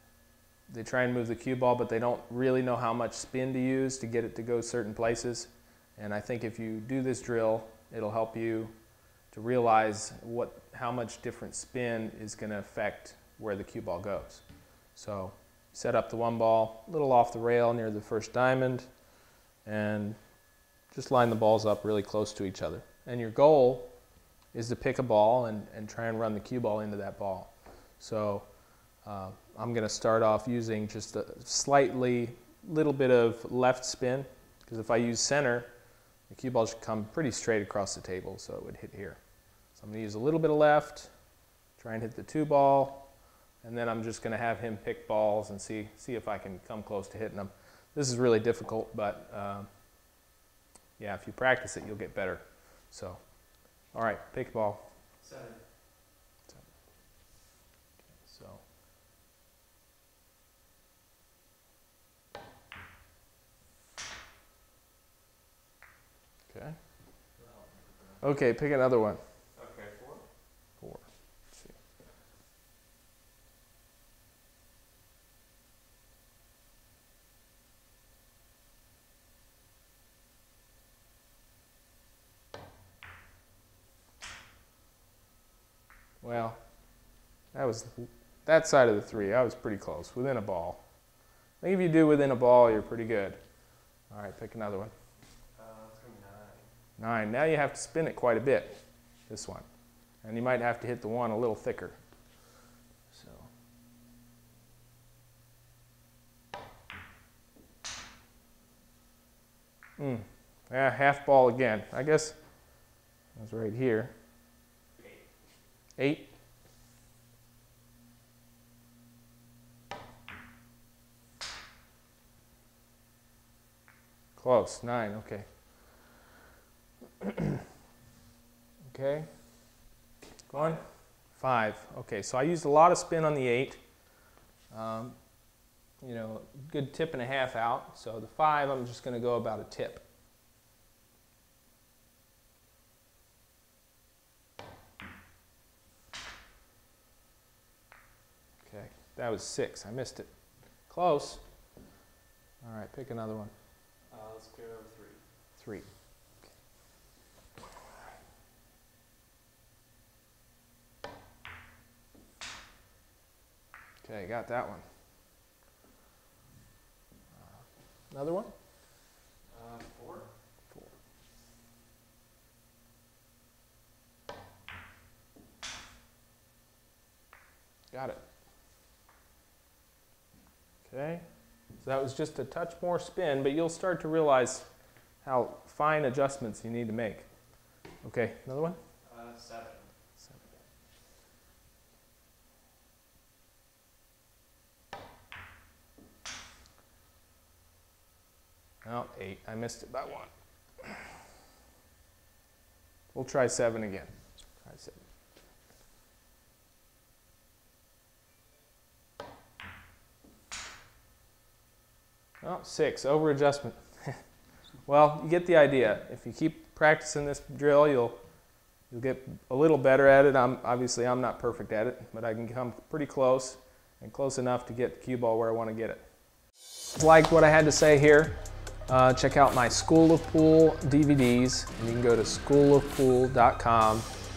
they try and move the cue ball, but they don't really know how much spin to use to get it to go certain places. And I think if you do this drill, it'll help you to realize what, how much different spin is going to affect where the cue ball goes. So set up the one ball a little off the rail near the first diamond and just line the balls up really close to each other. And your goal is to pick a ball and, and try and run the cue ball into that ball. So uh, I'm going to start off using just a slightly little bit of left spin because if I use center, the cue ball should come pretty straight across the table so it would hit here. So I'm going to use a little bit of left, try and hit the two ball, and then I'm just going to have him pick balls and see, see if I can come close to hitting them. This is really difficult, but uh, yeah, if you practice it, you'll get better. So, all right, pick a ball. Seven. So, okay. Okay, pick another one. Okay, four. Four. Let's see. Well, that was that side of the three. I was pretty close, within a ball. I think if you do within a ball, you're pretty good. All right, pick another one. Uh, nine. Nine. Now you have to spin it quite a bit, this one. And you might have to hit the one a little thicker. So. Hmm. Yeah, half ball again. I guess that's right here. Eight. Close. Nine. Okay. okay. Go on. Five. Okay, so I used a lot of spin on the eight. Um, you know, good tip and a half out. So the five, I'm just going to go about a tip. Okay, that was six. I missed it. Close. All right, pick another one. Uh, let's clear over three. Three. Okay, got that one. Another one? Uh, four. Four. Got it. Okay, so that was just a touch more spin, but you'll start to realize how fine adjustments you need to make. Okay, another one? Uh, seven. Seven. Oh, eight. I missed it by one. We'll try seven again. Try seven. Oh, six. Over adjustment. well, you get the idea. If you keep practicing this drill, you'll you'll get a little better at it. I'm obviously I'm not perfect at it, but I can come pretty close and close enough to get the cue ball where I want to get it. Like what I had to say here, uh, check out my School of Pool DVDs, and you can go to schoolofpool.com,